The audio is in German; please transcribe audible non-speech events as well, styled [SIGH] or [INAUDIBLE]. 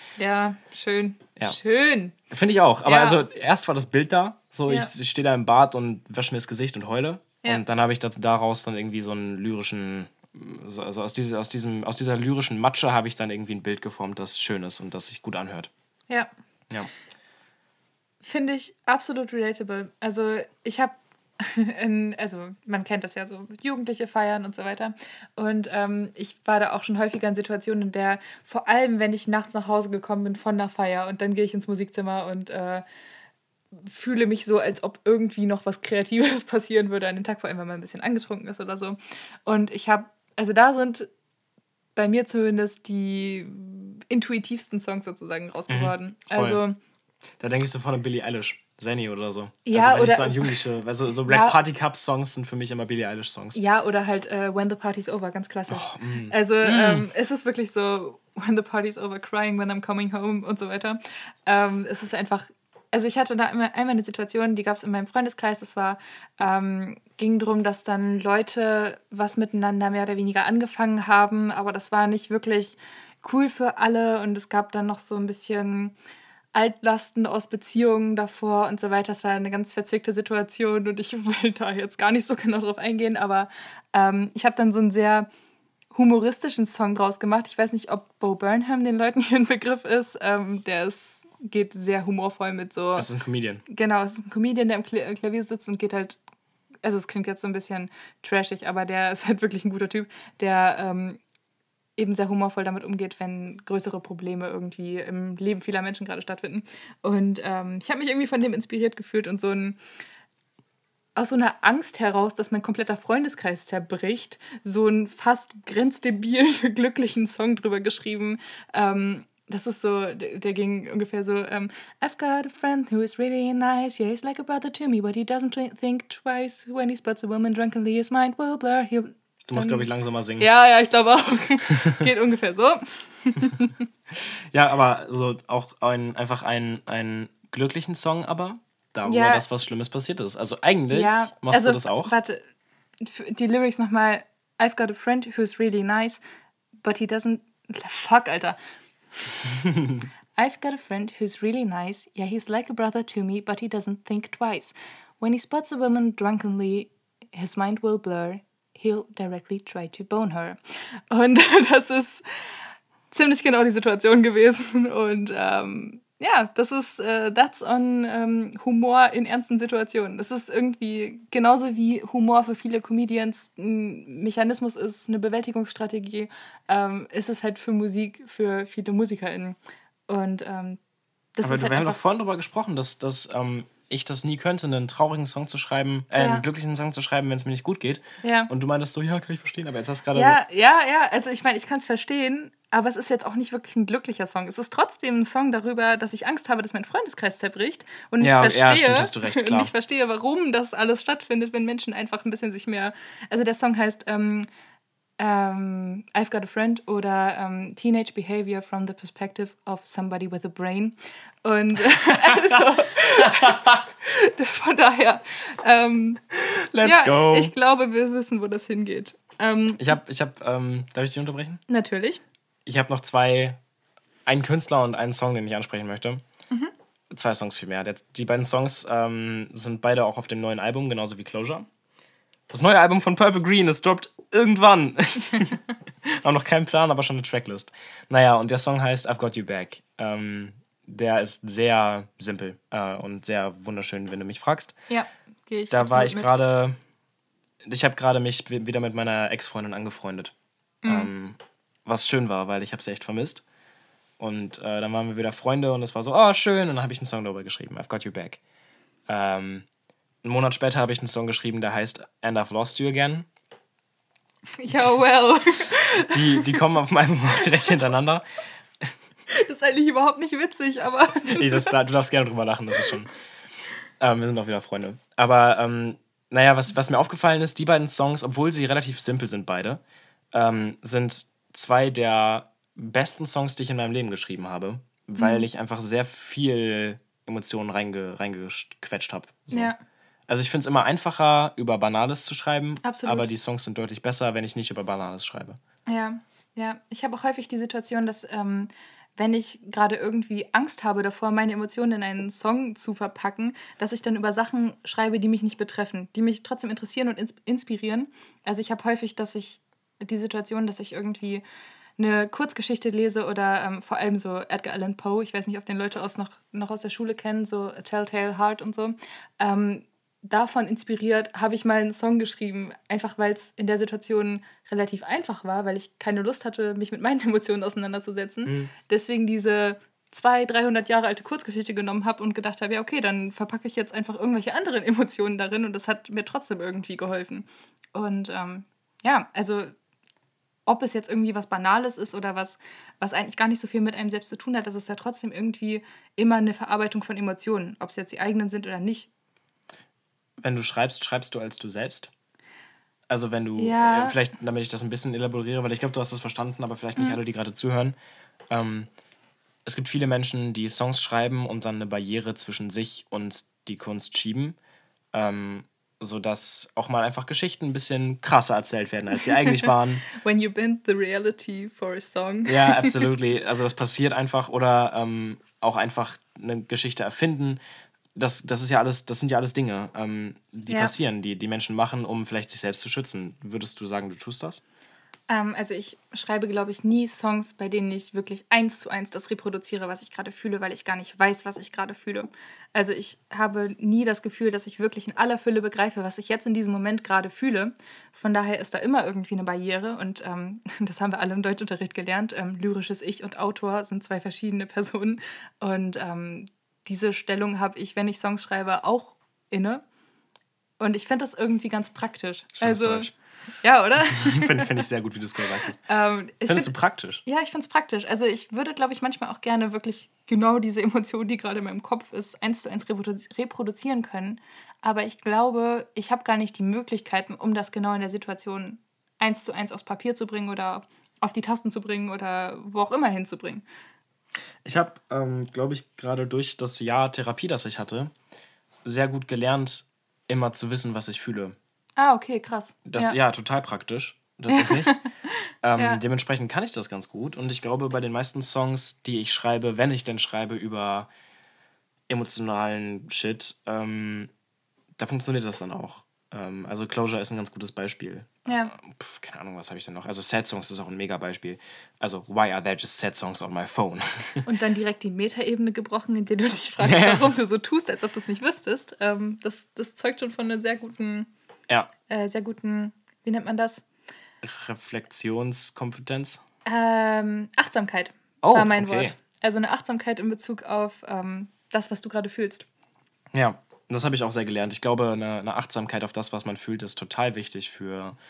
Ja, schön. Ja. Schön. Finde ich auch. Aber Ja. also erst war das Bild da. So, Ja. ich, ich stehe da im Bad und wasche mir das Gesicht und heule. Ja. Und dann habe ich da, daraus dann irgendwie so einen lyrischen, so, also aus, diese, aus, diesem, aus dieser lyrischen Matsche habe ich dann irgendwie ein Bild geformt, das schön ist und das sich gut anhört. Ja. Ja. Finde ich absolut relatable. Also ich habe, [LAUGHS] also man kennt das ja so, Jugendliche feiern und so weiter. Und ähm, ich war da auch schon häufiger in Situationen, in der, vor allem wenn ich nachts nach Hause gekommen bin von einer Feier und dann gehe ich ins Musikzimmer und äh, fühle mich so, als ob irgendwie noch was Kreatives [LAUGHS] passieren würde an den Tag, vor allem wenn man ein bisschen angetrunken ist oder so. Und ich habe, also da sind bei mir zumindest die intuitivsten Songs sozusagen raus geworden. voll. also Da denke ich sofort an Billie Eilish. Zenny oder so. Ja, also wenn oder- ich so an Jugendliche, [LAUGHS] also so Ja. Rap Party Cup Songs sind für mich immer Billie Eilish Songs. Ja, oder halt äh, When the Party's Over, ganz klassisch. Oh, mm. Also ähm, es ist wirklich so, [LAUGHS] When the Party's Over, Crying When I'm Coming Home und so weiter. Ähm, es ist einfach, also ich hatte da immer, einmal eine Situation, die gab es in meinem Freundeskreis, war, ähm, ging darum, dass dann Leute was miteinander mehr oder weniger angefangen haben, aber das war nicht wirklich cool für alle und es gab dann noch so ein bisschen Altlasten aus Beziehungen davor und so weiter. Das war eine ganz verzwickte Situation und ich [LAUGHS] will da jetzt gar nicht so genau drauf eingehen, aber ähm, ich habe dann so einen sehr humoristischen Song draus gemacht. Ich weiß nicht, ob Bo Burnham den Leuten hier ein Begriff ist. Ähm, der ist, geht sehr humorvoll mit so. Das ist ein Comedian. Genau, es ist ein Comedian, der am äh, Klavier sitzt und geht halt. Also, es klingt jetzt so ein bisschen trashig, aber der ist halt wirklich ein guter Typ, der ähm, eben sehr humorvoll damit umgeht, wenn größere Probleme irgendwie im Leben vieler Menschen gerade stattfinden. Und ähm, ich habe mich irgendwie von dem inspiriert gefühlt und so ein aus so einer Angst heraus, dass mein kompletter Freundeskreis zerbricht, so einen fast grenzdebil [LAUGHS] glücklichen Song drüber geschrieben. Ähm, das ist so, der, der ging ungefähr so, ähm, I've got a friend who is really nice, yeah, he's like a brother to me, but he doesn't thi- think twice when he spots a woman drunkenly, his mind will blur. He'll, Du musst, Ähm, glaube ich, langsamer singen. ja, ja, ich glaube auch. [LAUGHS] Geht ungefähr so. [LAUGHS] Ja, aber so auch ein, einfach ein, einen glücklichen Song, aber da, wo Ja. das was Schlimmes passiert ist. Also eigentlich Ja, machst also, du das auch. Warte, die Lyrics nochmal. I've got a friend who's really nice, but he doesn't. Fuck, Alter. [LAUGHS] I've got a friend who's really nice. Yeah, he's like a brother to me, but he doesn't think twice. When he spots a woman drunkenly, his mind will blur. He'll directly try to bone her. [LAUGHS] Und [LAUGHS] das ist ziemlich genau die Situation gewesen. Und ähm, ja, das ist, äh, that's on ähm, Humor in ernsten Situationen. Das ist irgendwie genauso wie Humor für viele Comedians ein Mechanismus ist, eine Bewältigungsstrategie, ähm, ist es halt für Musik, für viele MusikerInnen. Und ähm, das Aber ist halt wir haben doch vorhin darüber gesprochen, dass, dass ähm, ich das nie könnte, einen traurigen Song zu schreiben, äh, ja. einen glücklichen Song zu schreiben, wenn es mir nicht gut geht. Ja. Und du meintest so, ja, kann ich verstehen, aber jetzt hast du gerade. Ja, ja, ja, also ich meine, ich kann es verstehen, aber es ist jetzt auch nicht wirklich ein glücklicher Song. Es ist trotzdem ein Song darüber, dass ich Angst habe, dass mein Freundeskreis zerbricht und ich ja, verstehe, ja, stimmt, hast du recht, [LAUGHS] klar. und ich verstehe, warum das alles stattfindet, wenn Menschen einfach ein bisschen sich mehr. Also der Song heißt ähm, ähm, I've Got a Friend oder ähm, Teenage Behavior from the Perspective of Somebody with a Brain. Und [LAUGHS] also, [LAUGHS] von daher, ähm, Let's ja, go. Ich glaube, wir wissen, wo das hingeht. Ähm, ich habe, ich hab, ähm, darf ich dich unterbrechen? Natürlich. Ich habe noch zwei, einen Künstler und einen Song, den ich ansprechen möchte. Mhm. Zwei Songs vielmehr. Die beiden Songs ähm, sind beide auch auf dem neuen Album, genauso wie Closure. Das neue Album von Purple Green, es droppt irgendwann. [LAUGHS] Haben noch keinen Plan, aber schon eine Tracklist. Naja, und der Song heißt I've Got You Back. Ähm, der ist sehr simpel äh, und sehr wunderschön, wenn du mich fragst. Ja, gehe ich. Da war ich gerade. Ich habe gerade mich wieder mit meiner Ex-Freundin angefreundet. Mhm. Ähm, was schön war, weil ich habe sie echt vermisst. Und äh, dann waren wir wieder Freunde und es war so, oh, schön. Und dann habe ich einen Song darüber geschrieben, I've Got You Back. Ähm, einen Monat später habe ich einen Song geschrieben, der heißt And I've Lost You Again. [LAUGHS] Ja, well. [LAUGHS] Die, die kommen auf meinem Monat direkt hintereinander. Das ist eigentlich überhaupt nicht witzig, aber. [LAUGHS] nee, das, du darfst gerne drüber lachen, das ist schon. Ähm, wir sind auch wieder Freunde. Aber ähm, naja, was, was mir aufgefallen ist, die beiden Songs, obwohl sie relativ simpel sind, beide, ähm, sind zwei der besten Songs, die ich in meinem Leben geschrieben habe, weil mhm. ich einfach sehr viel Emotionen reinge, reingequetscht habe. So. Ja. Also ich finde es immer einfacher, über Banales zu schreiben, Absolut. aber die Songs sind deutlich besser, wenn ich nicht über Banales schreibe. Ja, ja. Ich habe auch häufig die Situation, dass ähm, wenn ich gerade irgendwie Angst habe davor, meine Emotionen in einen Song zu verpacken, dass ich dann über Sachen schreibe, die mich nicht betreffen, die mich trotzdem interessieren und inspirieren. Also ich habe häufig, dass ich die Situation, dass ich irgendwie eine Kurzgeschichte lese oder ähm, vor allem so Edgar Allan Poe, ich weiß nicht, ob den Leute aus noch, noch aus der Schule kennen, so A Telltale Heart und so. Ähm, davon inspiriert habe ich mal einen Song geschrieben, einfach weil es in der Situation relativ einfach war, weil ich keine Lust hatte, mich mit meinen [LAUGHS] Emotionen auseinanderzusetzen. Mhm. Deswegen diese 200, 300 Jahre alte Kurzgeschichte genommen habe und gedacht habe, ja, okay, dann verpacke ich jetzt einfach irgendwelche anderen [LAUGHS] Emotionen darin und das hat mir trotzdem irgendwie geholfen. Und ähm, ja, also ob es jetzt irgendwie was Banales ist oder was, was eigentlich gar nicht so viel mit einem selbst zu tun hat, das ist ja trotzdem irgendwie immer eine Verarbeitung von Emotionen, ob es jetzt die eigenen sind oder nicht. Wenn du schreibst, schreibst du als du selbst? Also wenn du, ja. äh, vielleicht damit ich das ein bisschen elaboriere, weil ich glaube, du hast das verstanden, aber vielleicht nicht mhm. alle, die gerade zuhören. Ähm, es gibt viele Menschen, die Songs schreiben und dann eine Barriere zwischen sich und die Kunst schieben. Ähm, sodass auch mal einfach Geschichten ein bisschen krasser erzählt werden, als sie [LAUGHS] eigentlich waren. When you bend the reality for a song. Ja, [LAUGHS] absolutely. Also das passiert einfach oder ähm, auch einfach eine Geschichte erfinden. Das, das ist ja alles, das sind ja alles Dinge, ähm, die ja. passieren, die die Menschen machen, um vielleicht sich selbst zu schützen. Würdest du sagen, du tust das? Ähm, also ich schreibe, glaube ich, nie Songs, bei denen ich wirklich eins zu eins das reproduziere, was ich gerade fühle, weil ich gar nicht weiß, was ich gerade fühle. Also ich habe nie das Gefühl, dass ich wirklich in aller Fülle begreife, was ich jetzt in diesem Moment gerade fühle. Von daher ist da immer irgendwie eine Barriere und ähm, [LAUGHS] das haben wir alle im Deutschunterricht gelernt. Ähm, lyrisches Ich und Autor sind zwei verschiedene Personen und ähm, diese Stellung habe ich, wenn ich Songs schreibe, auch inne. Und ich finde das irgendwie ganz praktisch. Schönes also Deutsch. Ja, oder? [LAUGHS] finde find ich sehr gut, wie du es gesagt hast. [LAUGHS] Ähm, Findest find, du praktisch? Ja, ich finde es praktisch. Also ich würde, glaube ich, manchmal auch gerne wirklich genau diese Emotion, die gerade in meinem Kopf ist, eins zu eins reproduzieren können. Aber ich glaube, ich habe gar nicht die Möglichkeiten, um das genau in der Situation eins zu eins aufs Papier zu bringen oder auf die Tasten zu bringen oder wo auch immer hinzubringen. Ich habe, ähm, glaube ich, gerade durch das Jahr Therapie, das ich hatte, sehr gut gelernt, immer zu wissen, was ich fühle. Ah, okay, krass. Das, ja. ja total praktisch. Tatsächlich. [LAUGHS] ähm, ja. Dementsprechend kann ich das ganz gut. Und ich glaube, bei den meisten Songs, die ich schreibe, wenn ich denn schreibe über emotionalen Shit, ähm, da funktioniert das dann auch. Ähm, also Closure ist ein ganz gutes Beispiel. Ja. Pff, keine Ahnung, was habe ich denn noch? Also Sad Songs ist auch ein mega Beispiel. Also Why are there just sad songs on my phone? [LAUGHS] Und dann direkt die Metaebene gebrochen, in der du dich fragst, warum du so tust, als ob du es nicht wüsstest. Ähm, das, das zeugt schon von einer sehr guten, ja. äh, sehr guten, wie nennt man das? Reflexionskompetenz. Ähm, Achtsamkeit Oh, war mein okay. Wort. Also eine Achtsamkeit in Bezug auf ähm, das, was du gerade fühlst. Ja, das habe ich auch sehr gelernt. Ich glaube, eine, eine Achtsamkeit auf das, was man fühlt, ist total wichtig für